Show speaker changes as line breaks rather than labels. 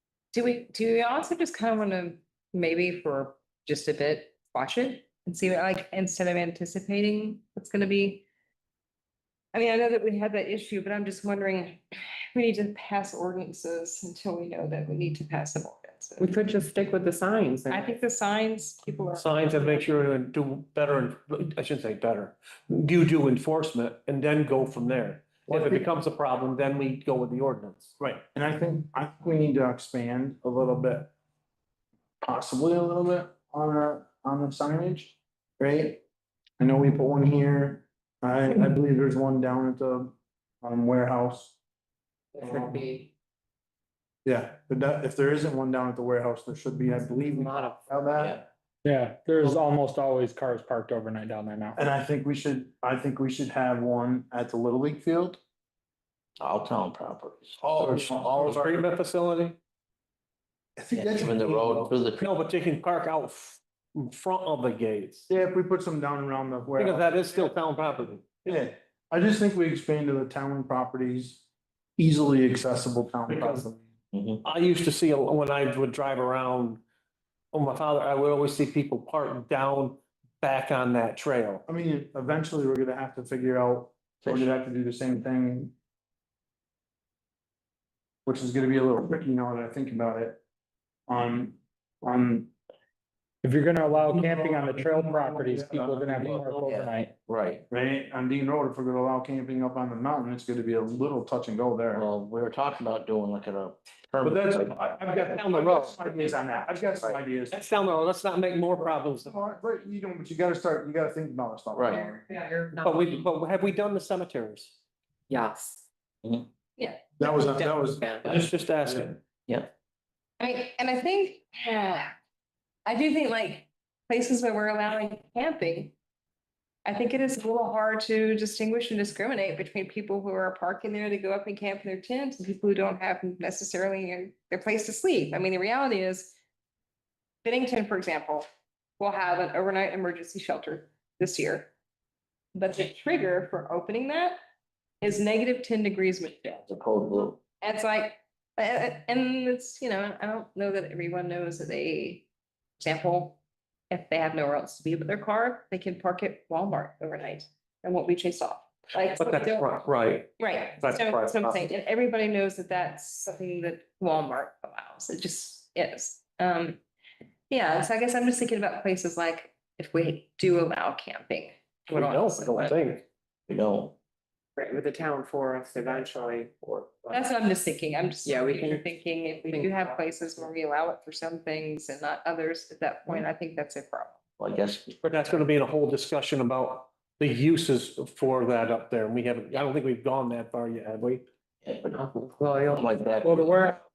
Do we, do we also just kind of want to maybe for just a bit, watch it and see what, like, instead of anticipating what's gonna be? I mean, I know that we had that issue, but I'm just wondering, we need to pass ordinances until we know that we need to pass an ordinance.
we could just stick with the signs. and-
I think the signs, people are.
signs and make sure and do better, I shouldn't say better, you do enforcement and then go from there. If it becomes a problem, then we go with the ordinance.
Right, and I think, I think we need to expand a little bit. Possibly a little bit on our, on the signage, right? I know we put one here, I, I believe there's one down at the, um, warehouse.
It should be
Yeah, but that, if there isn't one down at the warehouse, there should be, I believe, we
not a.
have
yeah.
that.
Yeah, there's almost always cars parked overnight down there now.
And I think we should, I think we should have one at the Little League field.
all town properties.
All,
all of our-
treatment facility,
I think that's.
Even the road through the.
no, but they can park out f- in front of the gates.
Yeah, if we put some down around the warehouse.
Because that is still town property.
Yeah, I just think we expand to the town properties, easily accessible town
Because-
property.
I used to see, a- when I would drive around, oh, my father, I would always see people parked down back on that trail.
I mean, eventually we're gonna have to figure out, we're gonna have to do the same thing. Which is gonna be a little tricky now that I think about it. On, on,
If you're gonna allow camping on the trail properties, people are gonna have to park
Yeah.
overnight.
Right,
right, on Dean Road, if we're gonna allow camping up on the mountain, it's gonna be a little touch and go there.
well, we were talking about doing like a.
But that's, I've
permit.
got, I've
Down the road.
got some ideas on that, I've got some ideas.
That's down there, let's not make more problems.
But you don't, but you gotta start, you gotta think about stuff.
Right.
Yeah, you're
But we, but have we done the cemeteries?
Yes.
That was, that was,
Just, just asking.
I mean, and I think, yeah, I do think like places where we're allowing camping. I think it is a little hard to distinguish and discriminate between people who are parking there to go up and camp in their tents and people who don't have necessarily a- their place to sleep. I mean, the reality is. Bennington, for example, will have an overnight emergency shelter this year. But the trigger for opening that is negative ten degrees Michelle.
The cold blue.
And It's like, uh, uh, and it's, you know, I don't know that everyone knows that they sample. If they have nowhere else to be but their car, they can park at Walmart overnight and won't be chased off. Like,
But that's
don't-
right, right.
right. So
that's private
so I'm saying, and everybody knows that that's something that Walmart allows. It just is. Um, yeah, so I guess I'm just thinking about places like if we do allow camping.
We don't, I don't think.
We don't.
Right, with the town forest eventually or.
That's what I'm just thinking. I'm just.
Yeah, we can-
Thinking if we
think
do have
about-
places where we allow it for some things and not others, at that point, I think that's a problem.
Well, I guess,
But that's gonna be in a whole discussion about the uses for that up there. And we haven't, I don't think we've gone that far yet, have we?
yeah, but not
Well, I don't-
like that.
Well, the where,